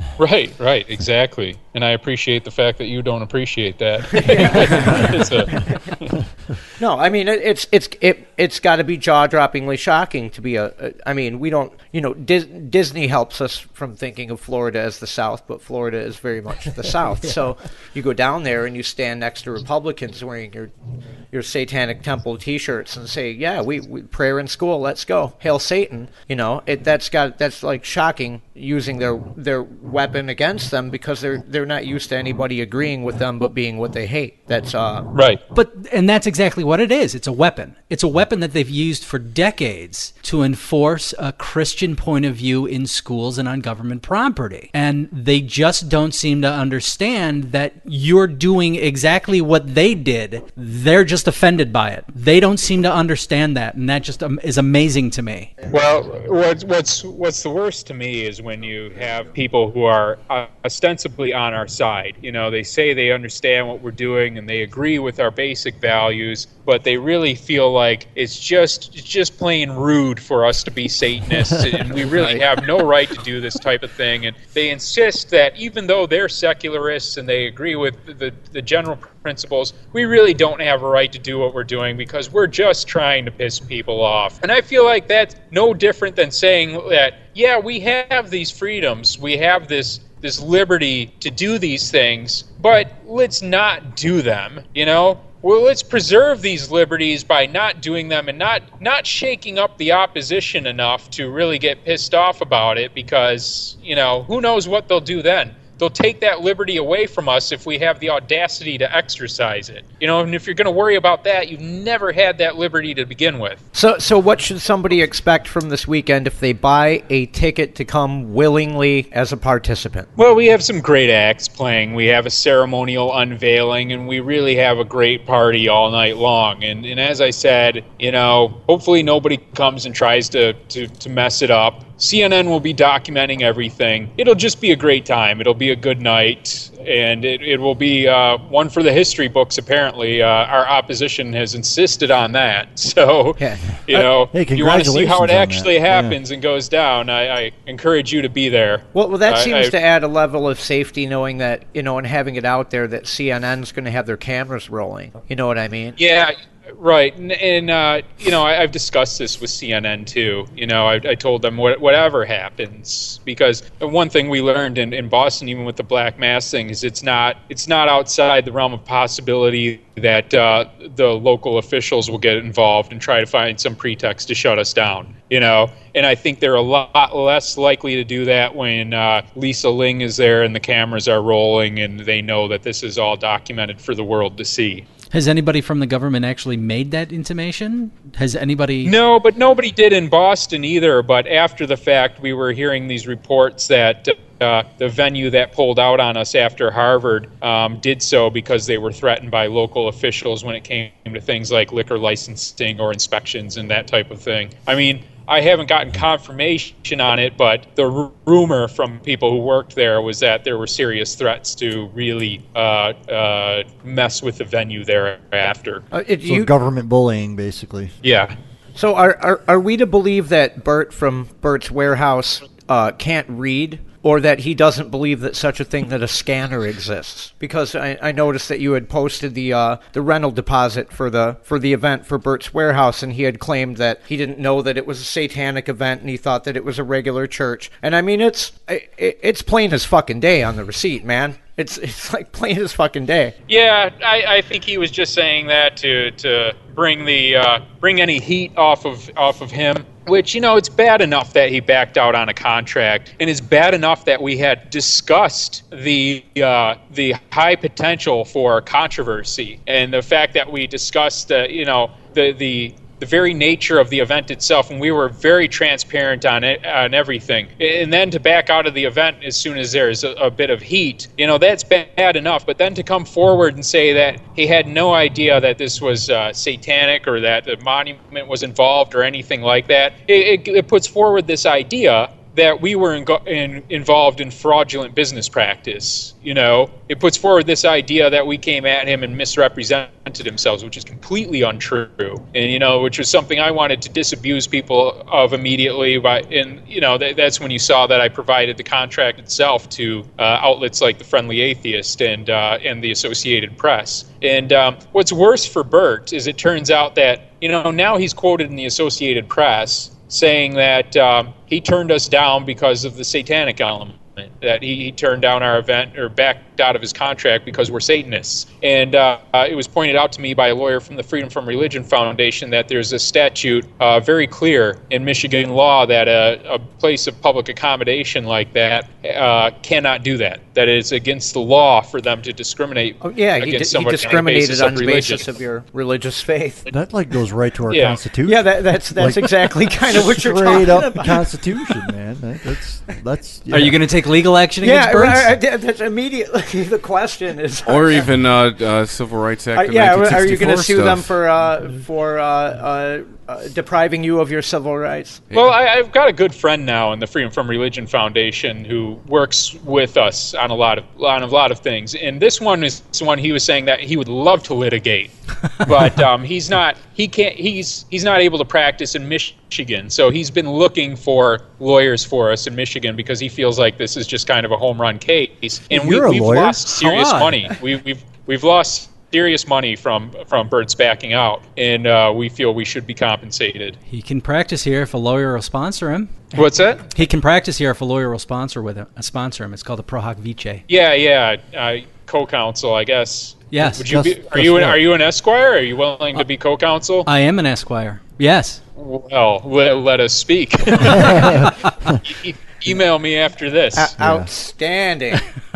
Right, right, exactly. And I appreciate the fact that you don't appreciate that. It's a- No, I mean it, it's it's it it's got to be jaw droppingly shocking to be a, a. I mean, we don't, you know, Dis, Disney helps us from thinking of Florida as the South, but Florida is very much the South. So you go down there and you stand next to Republicans wearing your your Satanic Temple T-shirts and say, "Yeah, we, we prayer in school, let's go, hail Satan." You know, it that's got that's like shocking using their their weapon against them because they're they're not used to anybody agreeing with them but being what they hate. That's uh right. But and that's exactly what it is. It's a weapon. It's a weapon that they've used for decades to enforce a Christian point of view in schools and on government property. And they just don't seem to understand that you're doing exactly what they did. They're just offended by it. They don't seem to understand that, and that just um, is amazing to me. Well, what's what's what's the worst to me is when you have people who are ostensibly on our side. You know, they say they understand what we're doing and they agree with our basic values, but they really feel like it's just it's just plain rude for us to be Satanists, and we really have no right to do this type of thing. And they insist that even though they're secularists and they agree with the the general principles, we really don't have a right to do what we're doing because we're just trying to piss people off. And I feel like that's no different than saying that, yeah, we have these freedoms, we have this this liberty to do these things, but let's not do them, you know? Well, let's preserve these liberties by not doing them and not not shaking up the opposition enough to really get pissed off about it because, you know, who knows what they'll do then they'll take that liberty away from us if we have the audacity to exercise it. You know, and if you're going to worry about that, you've never had that liberty to begin with. So, so what should somebody expect from this weekend if they buy a ticket to come willingly as a participant? Well, we have some great acts playing. We have a ceremonial unveiling, and we really have a great party all night long. And, and as I said, you know, hopefully nobody comes and tries to, to, to mess it up. CNN will be documenting everything. It'll just be a great time. It'll be a good night, and it, it will be uh, one for the history books, apparently. Uh, our opposition has insisted on that. So, Yeah. you know, Hey, you want to see how it on that. actually Yeah. happens and goes down, I, I encourage you to be there. Well, well, that I- seems I- to add a level of safety, knowing that you know, and having it out there that CNN's going to have their cameras rolling. You know what I mean? Yeah, right. And, and uh, you know, I, I've discussed this with CNN too. You know, I, I told them what, whatever happens, because one thing we learned in, in Boston, even with the Black Mass thing, is it's not it's not outside the realm of possibility that uh, the local officials will get involved and try to find some pretext to shut us down. You know, and I think they're a lot less likely to do that when uh, Lisa Ling is there and the cameras are rolling and they know that this is all documented for the world to see. Has anybody from the government actually made that intimation? Has anybody? No, but nobody did in Boston either. But after the fact, we were hearing these reports that uh, the venue that pulled out on us after Harvard um, did so because they were threatened by local officials when it came to things like liquor licensing or inspections and that type of thing. I mean, I haven't gotten confirmation on it, but the r- rumor from people who worked there was that there were serious threats to really uh, uh, mess with the venue thereafter. Uh, it, So you, government bullying, basically. Yeah. so are, are are we to believe that Bert from Bert's Warehouse uh, can't read? Or that he doesn't believe that such a thing that a scanner exists, because I, I noticed that you had posted the uh, the rental deposit for the for the event for Bert's Warehouse, and he had claimed that he didn't know that it was a satanic event, and he thought that it was a regular church. And I mean, it's it, it's plain as fucking day on the receipt, man. It's it's like plain as fucking day. Yeah, I, I think he was just saying that to to bring the uh, bring any heat off of off of him. Which you know, it's bad enough that he backed out on a contract, and it's bad enough that we had discussed the uh, the high potential for controversy, and the fact that we discussed, uh, you know, the the the very nature of the event itself, and we were very transparent on it, on everything. And then to back out of the event as soon as there's a, a bit of heat, you know, that's bad enough. But then to come forward and say that he had no idea that this was uh, satanic or that the monument was involved or anything like that, it, it, it puts forward this idea that we were in, in, involved in fraudulent business practice. You know, it puts forward this idea that we came at him and misrepresented himself, which is completely untrue. And you know, which was something I wanted to disabuse people of immediately. By and you know, that, that's when you saw that I provided the contract itself to uh, outlets like the Friendly Atheist and uh, and the Associated Press. And um, what's worse for Bert is it turns out that you know now he's quoted in the Associated Press saying that um, he turned us down because of the satanic element. That he, he, turned down our event or backed out of his contract because we're Satanists. And uh, uh, it was pointed out to me by a lawyer from the Freedom from Religion Foundation that there's a statute uh, very clear in Michigan law that a, a, place of public accommodation like that uh, cannot do that. That it's against the law for them to discriminate. Oh, yeah, he, d- he discriminated on the basis, basis of your religious faith. That like goes right to our Yeah. constitution. Yeah, that, that's that's Like, exactly kind of what you're Straight talking up about. Constitution, man. That, that's that's. Are you going to take legal action Yeah, against Burns? right, right, that's immediately the question is. or even uh, uh, Civil Rights Act. Uh, yeah, are you going to sue them for uh, for uh, depriving you of your civil rights? Well, I, I've got a good friend now in the Freedom from Religion Foundation who works with us on a lot of on a lot of things, and this one is the one he was saying that he would love to litigate, but um, he's not. He can't. He's he's not able to practice in Michigan, so he's been looking for lawyers for us in Michigan because he feels like this is just kind of a home run case, and You're we, we've lawyer? lost serious money. We, we've we've lost serious money from from Bert's backing out, and uh, we feel we should be compensated. He can practice here if a lawyer will sponsor him. What's that? He can practice here if a lawyer will sponsor with him. Uh, sponsor him. It's called a pro hoc vice. Yeah, yeah, uh, co-counsel, I guess. Yes. Would you Just- be, are you an, are you an esquire? Are you willing to be co-counsel? I am an esquire. Yes. well, let, let us speak. Email me after this. O- Outstanding.